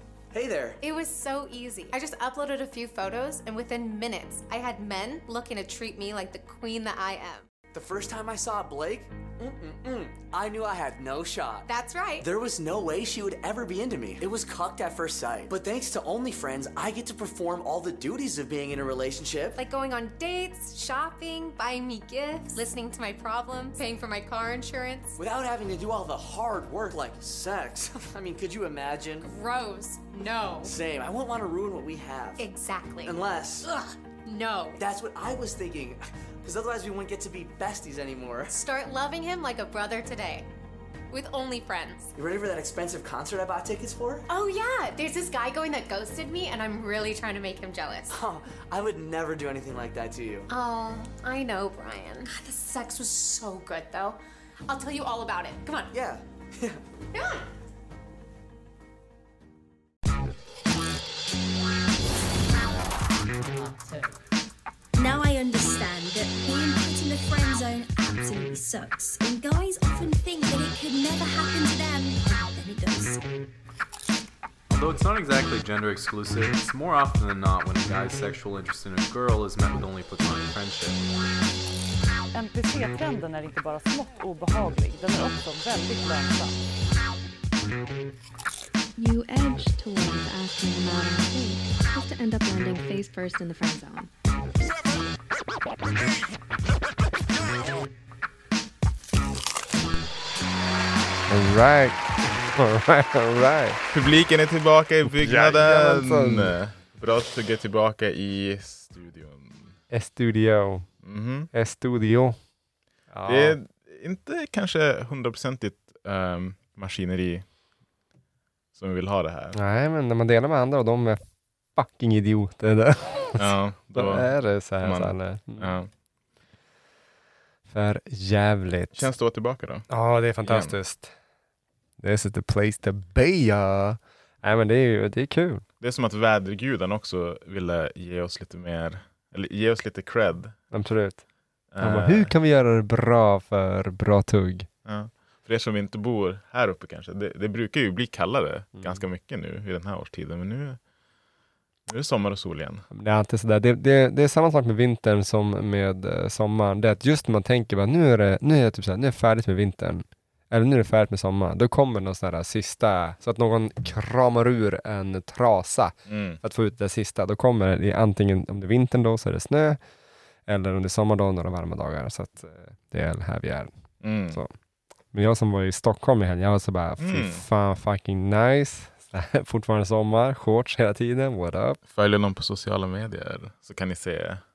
Hey there. It was so easy. I just uploaded a few photos, and within minutes, I had men looking to treat me like the queen that I am. The first time I saw Blake, mm-mm-mm, I knew I had no shot. That's right. There was no way she would ever be into me. It was cucked at first sight. But thanks to Only Friends, I get to perform all the duties of being in a relationship. Like going on dates, shopping, buying me gifts, listening to my problems, paying for my car insurance. Without having to do all the hard work like sex. I mean, could you imagine? Gross. No. Same. I wouldn't want to ruin what we have. Exactly. Unless. Ugh. No. That's what I was thinking. Because otherwise, we wouldn't get to be besties anymore. Start loving him like a brother today. With only friends. You ready for that expensive concert I bought tickets for? Oh, yeah. There's this guy going that ghosted me, and I'm really trying to make him jealous. Oh, I would never do anything like that to you. Oh, I know, Brian. God, the sex was so good, though. I'll tell you all about it. Come on. Yeah. Yeah. Come on. Now absolutely sucks. And guys often think that it could never happen to them. Then it does. Although it's not exactly gender exclusive, it's more often than not when a guy's sexual interest in a girl is met with only platonic friendship. NPC-trenden är inte bara smått obehaglig, den är också väldigt lönsam. You edge towards asking them out on a date, just to end up landing face first in the friend zone. Alright. Alright, alright. Publiken är tillbaka i byggnaden. Bra att är tillbaka i studion. Estudio. Mhm. Estudio. Ja. Det är inte kanske hundraprocentigt um, maskineri som vi vill ha det här. Nej, men när man delar med andra och de är fucking idioter där. Ja, då, då är det så här. man- så här mm. Ja. För jävligt. Känns det att vara tillbaka då? Ja, det är fantastiskt. This is the place to be. Ja. Nej, men det är det är kul. Det är som att väderguden också ville ge oss lite mer, eller ge oss lite cred. Absolut. De bara, hur kan vi göra det bra för bra tugg? Ja. För er som inte bor här uppe kanske, det, det brukar ju bli kallare Mm. ganska mycket nu i den här årstiden, men nu, nu är det sommar och sol igen. Det är alltid sådär. Det, det, det är samma sak med vintern som med eh, sommaren. Det är att just när man tänker att nu är det, nu är det typ såhär, nu är färdigt med vintern. Eller nu är det färdigt med sommaren. Då kommer någon sån här sista, så att någon kramar ur en trasa Mm. för att få ut det sista. Då kommer det antingen, om det är vintern då, så är det snö. Eller om det är sommar då, några varma dagar. Så att eh, det är här vi är. Mm. Så. Men jag som var i Stockholm i helgen, jag var så bara, fy Mm. fan fucking nice. Fortfarande sommar, shorts hela tiden, what up? Följer någon på sociala medier så kan ni se.